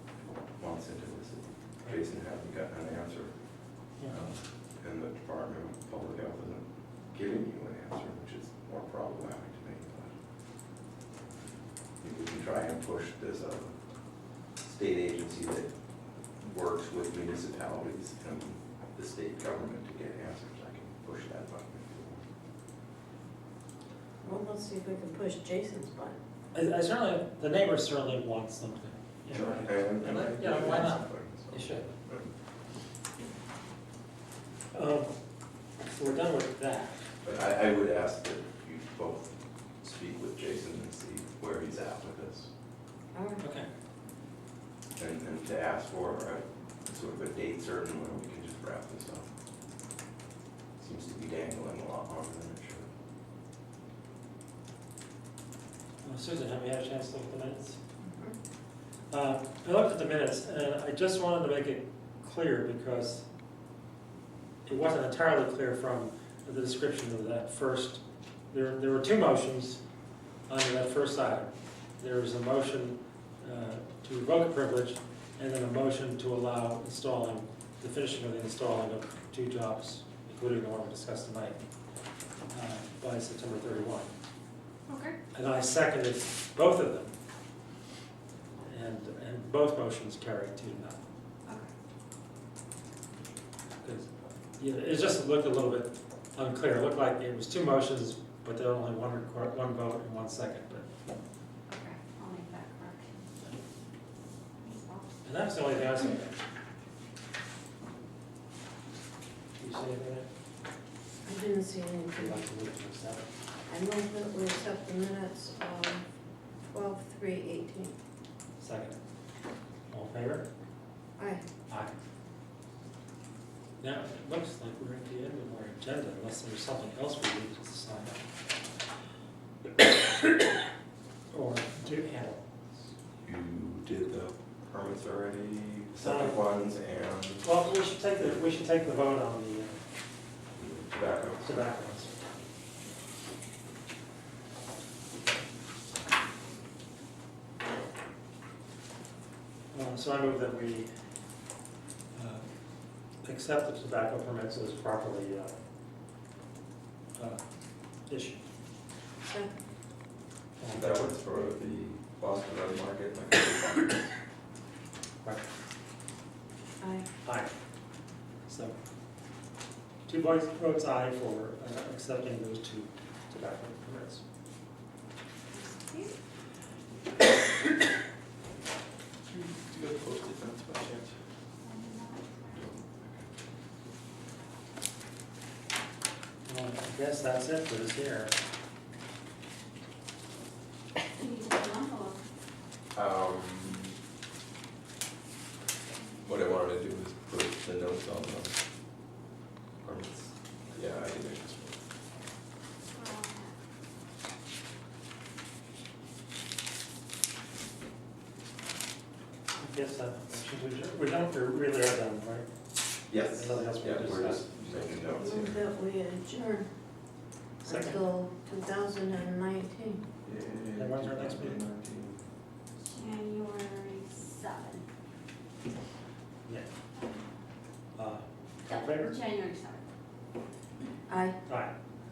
months into this. Jason hasn't gotten an answer. um, And the Department of Public Health isn't giving you an answer, which is more problematic to me. but I think We can try and push this uh, state agency that works with municipalities and the state government to get answers. I can push that button if you want. Well, let's see if we can push Jason's button. I, I certainly, the neighbor certainly wants something. you know. Sure, and- and I- And, Yeah, why not? so. You should. Um, so we're done with that. But I, I would ask that you both speak with Jason and see where he's at with this. All right. Okay. And, and to ask for a, sort of a date certain when we can just wrap this up. Seems to be dangling a lot longer than it should. Well, Uh, Susan, have you had a chance to look at the minutes? Uh, I looked at the minutes, and I just wanted to make it clear because it wasn't entirely clear from the description of that first, there, there were two motions under that first item. There was a motion uh, to revoke a privilege, and then a motion to allow installing, the finishing of the installing of two jobs, including the one we discussed tonight, uh, by September thirty-one. Okay. And I seconded both of them. And, and both motions carried two to none. Because, you know, It just looked a little bit unclear. It looked like it was two motions, but there were only one record, one vote and one second. But Okay, I'll make that correction. Thanks, Bob. And that's the only thing I saw. Do you see anything? I didn't see You'd anything. like to move to the seven? I move that we accept the minutes of twelve, three, eighteen. Second. All in favor? Aye. Aye. Now, it looks like we're at the end of our agenda, unless there's something else we need to decide on. Or do handle. You did the permits already, septic ones and Well, we should take the, we should take the vote on the tobacco. uh, tobaccos. Um, So I move that we uh, accept the tobacco permits as properly uh, uh, issued. Second. That was for the Boston Red Market, like, Right, Aye. aye. So, two votes, votes aye for uh, accepting those two tobacco permits. Do you do you have posted fence by chance? Well, I guess that's it for this year. You need to put an envelope. Um, what I wanted to do was put the notes on the permits. Yeah, I think I just. I guess that, uh, we don't, we really are done, right? Yes. Nothing else we Yeah, we're discussed. just making notes Move here. that we adjourn Second, until two thousand and nineteen. And when's our next meeting? January seventh. yeah. Uh, all in favor? January seventh. Aye. Aye.